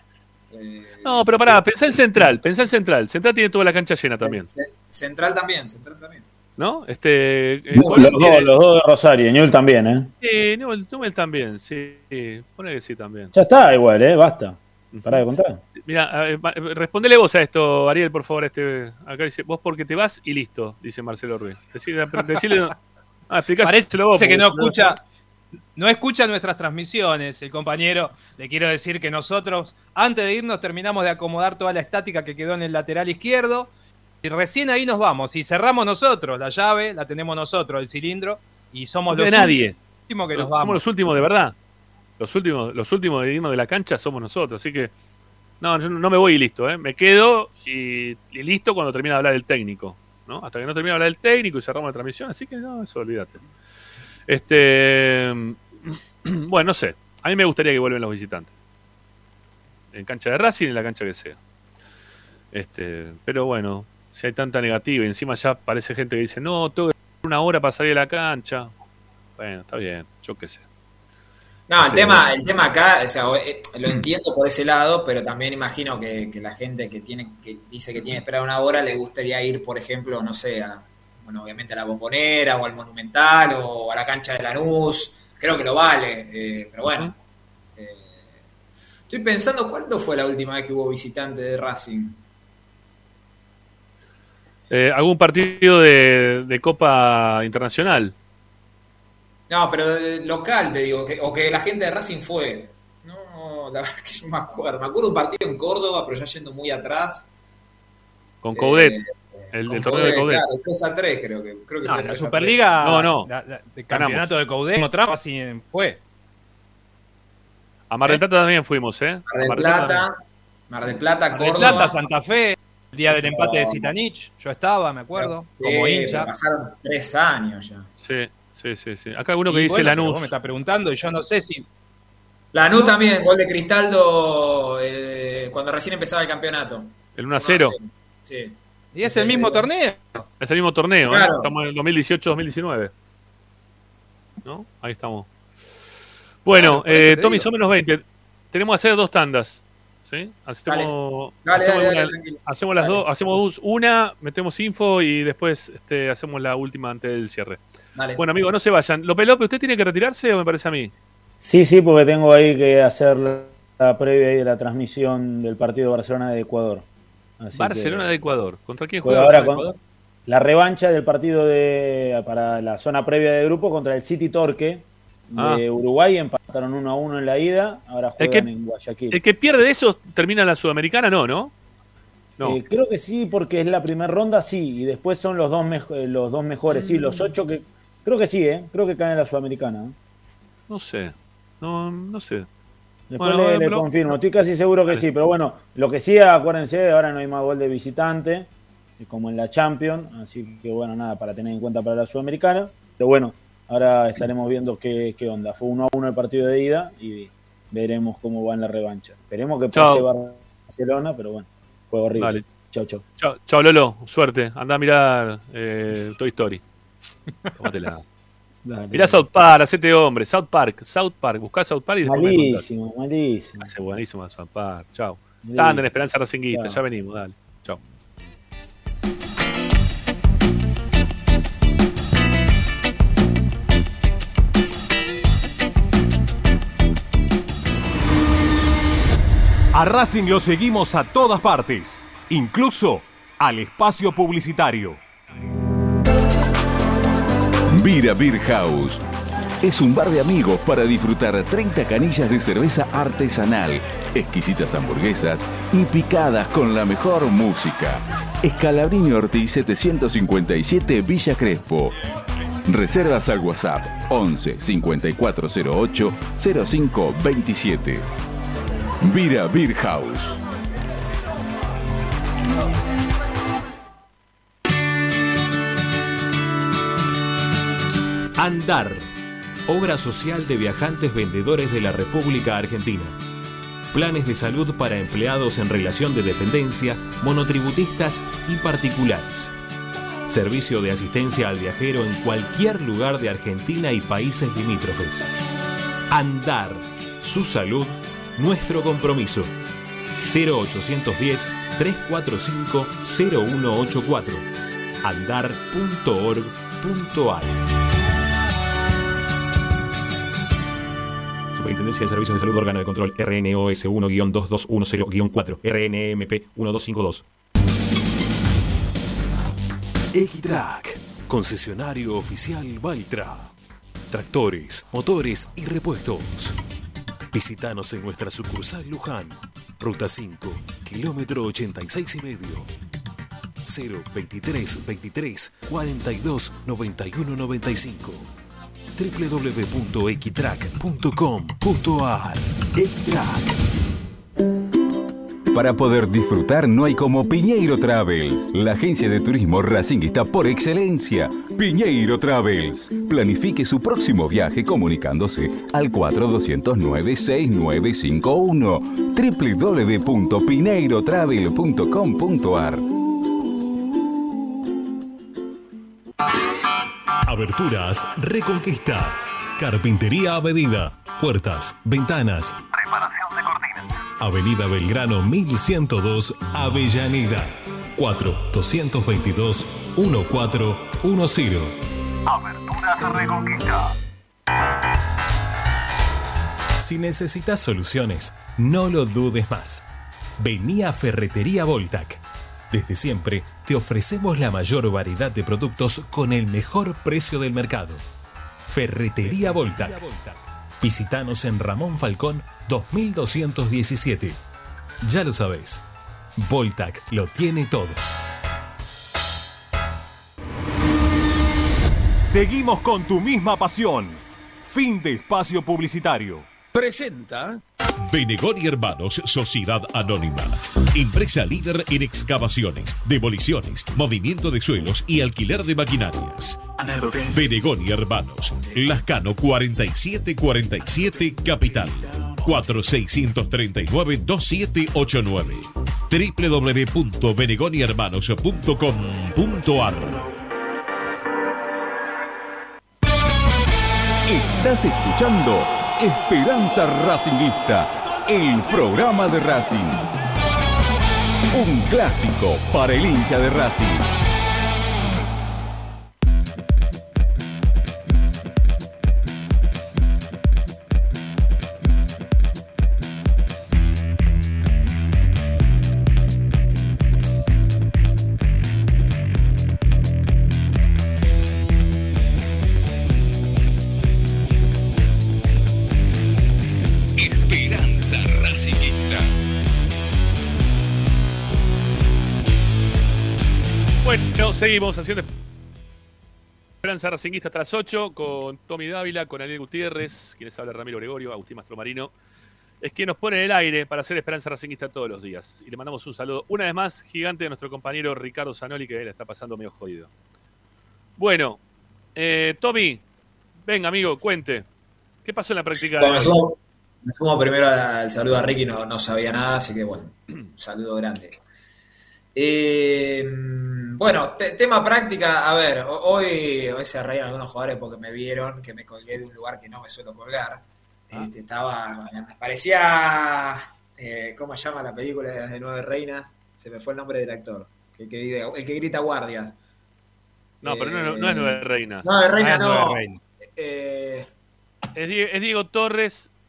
Eh, no, pero pará, pensá en Central, pensá en Central. Central tiene toda la cancha llena también, Central también, Central también. ¿no? Este, eh, Los dos, tiene- los dos de Rosario, y Ñul también, ¿eh? Sí, Newell, Newell también, sí. Pone que sí también. Ya está igual, ¿eh? Basta. Pará de contar. Mira, eh, respondele vos a esto, Ariel, por favor. Este, acá dice, vos porque te vas y listo, dice Marcelo Ruiz. Decirle, decirle, ah, explicáselo vos. Parece que no escucha, no escucha nuestras transmisiones, el compañero. Le quiero decir que nosotros, antes de irnos, terminamos de acomodar toda la estática que quedó en el lateral izquierdo. Y recién ahí nos vamos. Y cerramos nosotros la llave, la tenemos nosotros, el cilindro. Y somos No los de nadie. últimos que nos Somos vamos. los últimos de verdad. Los últimos, los últimos de de la cancha somos nosotros. Así que, no, yo no me voy y listo. ¿eh? Me quedo y, listo cuando termine de hablar el técnico. ¿no? Hasta que no termine de hablar el técnico y cerramos la transmisión. Así que no, eso olvídate. Este, bueno, no sé. A mí me gustaría que vuelvan los visitantes. En cancha de Racing, en la cancha que sea. Este, pero bueno, si hay tanta negativa y encima ya parece gente que dice, no, tengo que una hora para salir a la cancha. Bueno, está bien, yo qué sé. No, el Sí. tema, el tema acá, o sea, eh, lo entiendo por ese lado, pero también imagino que, que la gente que tiene, que dice que tiene que esperar una hora, le gustaría ir, por ejemplo, no sé, a, bueno, obviamente a la bombonera o al Monumental o a la cancha de Lanús. Creo que lo vale, eh, pero bueno. Eh, estoy pensando cuándo fue la última vez que hubo visitante de Racing. Eh, ¿Algún partido de, de Copa Internacional? No, pero eh, local te digo, que, o que la gente de Racing fue. No, la verdad que yo me acuerdo. Me acuerdo un partido en Córdoba, pero ya yendo muy atrás. Con Coudet. Eh, el, el torneo de Coudet. Claro, 3 a 3 creo que. Creo que No, fue la 3 a Superliga, 3. No, no. la- la- de Ganamos. campeonato de Coudet, como trampa, así fue. A Mar del Plata también fuimos, ¿eh? Mar del Mar del Plata Plata, Mar del Plata, Mar del Córdoba. Plata, Santa Fe, el día del empate de Zitanich, yo estaba, me acuerdo, Sí, como hincha. Pasaron 3 años ya. Sí, sí, sí, sí. Acá hay uno que Y dice bueno, Lanús. Vos me estás preguntando y yo no sé si. Lanús también, gol de Cristaldo eh, cuando recién empezaba el campeonato. El 1 a 0. Sí. Y es el mismo torneo. Es el mismo torneo, ¿eh? Claro. Estamos en el 2018-2019. ¿No? Ahí estamos. Bueno, Claro, eh, Tommy, digo. son menos 20. Tenemos que hacer dos tandas. ¿Sí? Hacemos, Dale, hacemos, dale, una- dale, tranquilo. hacemos las dos, hacemos dos, una, metemos info y después este, hacemos la última antes del cierre. Dale. Bueno, amigos, no se vayan. López López, ¿usted tiene que retirarse o me parece a mí? Sí, sí, porque tengo ahí que hacer la, previa de la transmisión del partido Barcelona de Ecuador. Así Barcelona que- de Ecuador. ¿Contra quién Juega ahora Barcelona con la revancha del partido de para la zona previa de grupo contra el City Torque, de Ah. Uruguay, empataron 1 a 1 en la ida, ahora El juegan que, en Guayaquil. el que pierde de eso termina la Sudamericana, no, ¿no? No. Eh, creo que sí, porque es la primera ronda, sí, y después son los dos, eh, los dos mejores, sí, los ocho que... Creo que sí, ¿eh? Creo que caen en la Sudamericana. ¿eh? No sé. No, no sé. Después Bueno, le, le pero- confirmo, estoy casi seguro que sí, pero bueno, lo que sí, acuérdense, ahora no hay más gol de visitante, como en la Champions, así que bueno, nada, para tener en cuenta para la Sudamericana, pero bueno, ahora estaremos viendo qué, qué onda. Fue 1 a 1 el partido de ida y veremos cómo va en la revancha. Esperemos que pase Barcelona, pero bueno, fue horrible. Chau, chau. Chao, chao, Lolo. Suerte. Anda a mirar eh, Toy Story. Tómatela. Dale. Mirá South Park, hacete hombre. South Park, South Park. Buscá South Park y después. Malísimo, malísimo. Hace buenísimo South Park. Chao. Tanda en Esperanza Racinguista. Ya venimos, dale. A Racing lo seguimos a todas partes, incluso al espacio publicitario. Vira Beer House. Es un bar de amigos para disfrutar 30 canillas de cerveza artesanal, exquisitas hamburguesas y picadas con la mejor música. Escalabrini Ortiz 757 Villa Crespo. Reservas al WhatsApp 11 5408 0527. Vira Beer House. Andar, obra social de viajantes vendedores de la República Argentina. Planes de salud para empleados en relación de dependencia, monotributistas y particulares. Servicio de asistencia al viajero en cualquier lugar de Argentina y países limítrofes. Andar, su salud, nuestro compromiso. 0810 345 0184 andar.org.ar Superintendencia de Servicios de Salud Órgano de Control RNOS 1-2210-4 RNMP 1252 Equitrack, concesionario oficial Valtra. Tractores, motores y repuestos. Visítanos en nuestra sucursal Luján, Ruta 5, kilómetro 86 y medio. 023 23 42 91 95 www.equitrack.com.ar Equitrack Para poder disfrutar no hay como Piñeiro Travels, la agencia de turismo racinguista por excelencia. Piñeiro Travels. Planifique su próximo viaje comunicándose al 4209-6951 www.pineirotravel.com.ar Aberturas Reconquista. Carpintería a medida. Puertas, ventanas. Preparación. Avenida Belgrano 1102, Avellaneda. 4-222-1410. Aberturas Reconquista. Si necesitas soluciones, no lo dudes más. Vení a Ferretería Voltac. Desde siempre te ofrecemos la mayor variedad de productos con el mejor precio del mercado. Ferretería Voltac. Visítanos en Ramón Falcón 2217. Ya lo sabéis. Voltac lo tiene todo. Seguimos con tu misma pasión. Fin de espacio publicitario. Presenta Benegón y Hermanos Sociedad Anónima. Empresa líder en excavaciones, demoliciones, movimiento de suelos y alquiler de maquinarias. Benegón y Hermanos. Lascano 4747 Capital. 4639-2789 www.benegonihermanos.com.ar Estás escuchando Esperanza Racingista, el programa de Racing. Un clásico para el hincha de Racing. Seguimos haciendo Esperanza Racinguista tras 8 con Tommy Dávila, con Ariel Gutiérrez, quienes habla Ramiro Gregorio, Agustín Mastromarino. Es quien nos pone en el aire para hacer Esperanza Racinguista todos los días. Y le mandamos un saludo una vez más gigante a nuestro compañero Ricardo Zanoli, que él está pasando medio jodido. Bueno, eh, Tommy, venga amigo, cuente. ¿Qué pasó en la práctica? Bueno, de me sumo primero al saludo a Ricky, no, no sabía nada, así que bueno, un saludo grande. Eh, bueno, te- tema práctica, a ver, ho- hoy, hoy se reían algunos jugadores porque me vieron que me colgué de un lugar que no me suelo colgar. Este, estaba, parecía, eh, ¿cómo se llama la película de las de Nueve Reinas? Se me fue el nombre del actor, el que, el que grita guardias. No, pero no, no es Nueve Reinas. No, de Reina Ah, no. Nueve Reinas. Eh, Es, Die- es Diego Torres.